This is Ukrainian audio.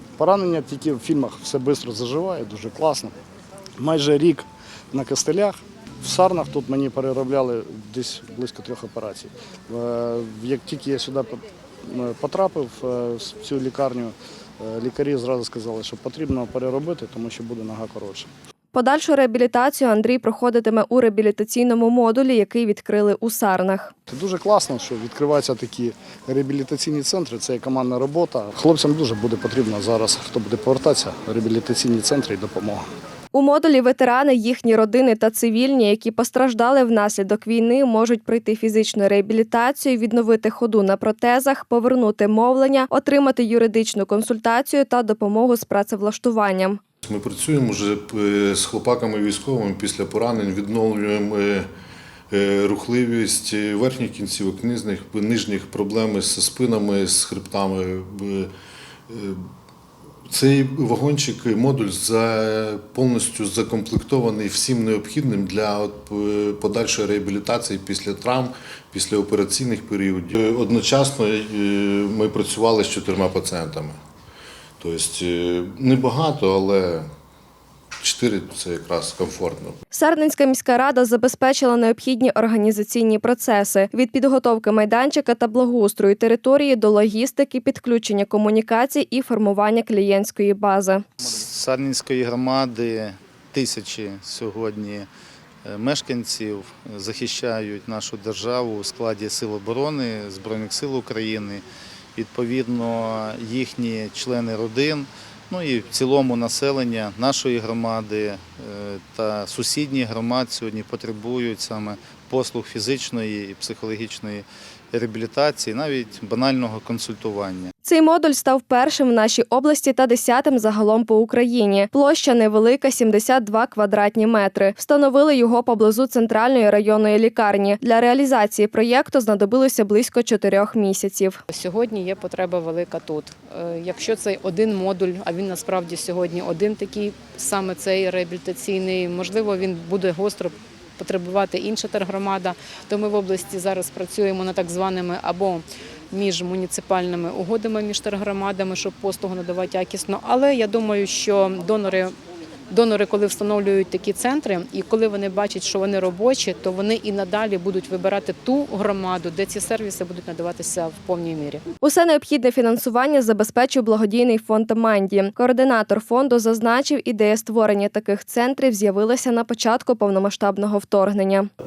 Поранення тільки в фільмах все швидко заживає, дуже класно. Майже рік на костелях. В сарнах тут мені переробляли десь близько трьох операцій. Е, Як тільки я сюди е, потрапив е, в цю лікарню, лікарі зразу сказали, що потрібно переробити, тому що буде нога коротша. Подальшу реабілітацію Андрій проходитиме у реабілітаційному модулі, який відкрили у Сарнах. Це дуже класно, що відкриваються такі реабілітаційні центри. Це є командна робота. Хлопцям дуже буде потрібно зараз, хто буде повертатися, реабілітаційні центри і допомога. У модулі ветерани, їхні родини та цивільні, які постраждали внаслідок війни, можуть пройти фізичну реабілітацію, відновити ходу на протезах, повернути мовлення, отримати юридичну консультацію та допомогу з працевлаштуванням. Ми працюємо вже е, з хлопаками військовими після поранень, відновлюємо е, е, рухливість верхніх кінцівок, нижніх, нижніх проблеми з спинами, з хребтами. Цей вагончик, модуль за, повністю закомплектований всім необхідним для подальшої реабілітації після травм, після операційних періодів. Одночасно ми працювали з чотирма пацієнтами. Тобто е, небагато, але чотири це якраз комфортно. Сарненська міська рада забезпечила необхідні організаційні процеси від підготовки майданчика та благоустрою території до логістики, підключення комунікацій і формування клієнтської бази. Сарненської громади тисячі сьогодні е, мешканців захищають нашу державу у складі Сил оборони Збройних сил України. Відповідно, їхні члени родин, ну і в цілому населення нашої громади е, та сусідніх громад сьогодні потребують саме послуг фізичної і психологічної реабілітації, навіть банального консультування. Цей модуль став першим в нашій області та десятим загалом по Україні. Площа невелика 72 квадратні метри. Встановили його поблизу центральної районної лікарні. Для реалізації проєкту знадобилося близько чотирьох місяців. Сьогодні є потреба велика тут. Е, Якщо цей один модуль, а він насправді сьогодні один такий, саме цей реабілітаційний, можливо, він буде гостро потребувати інша тергромада, то ми в області зараз працюємо над так званими або між муніципальними угодами між тергромадами, щоб послугу надавати якісно. Але я думаю, що донори. Донори, коли встановлюють такі центри, і коли вони бачать, що вони робочі, то вони і надалі будуть вибирати ту громаду, де ці сервіси будуть надаватися в повній мірі. Усе необхідне фінансування забезпечив благодійний фонд Манді. Координатор фонду зазначив, ідея створення таких центрів з'явилася на початку повномасштабного вторгнення.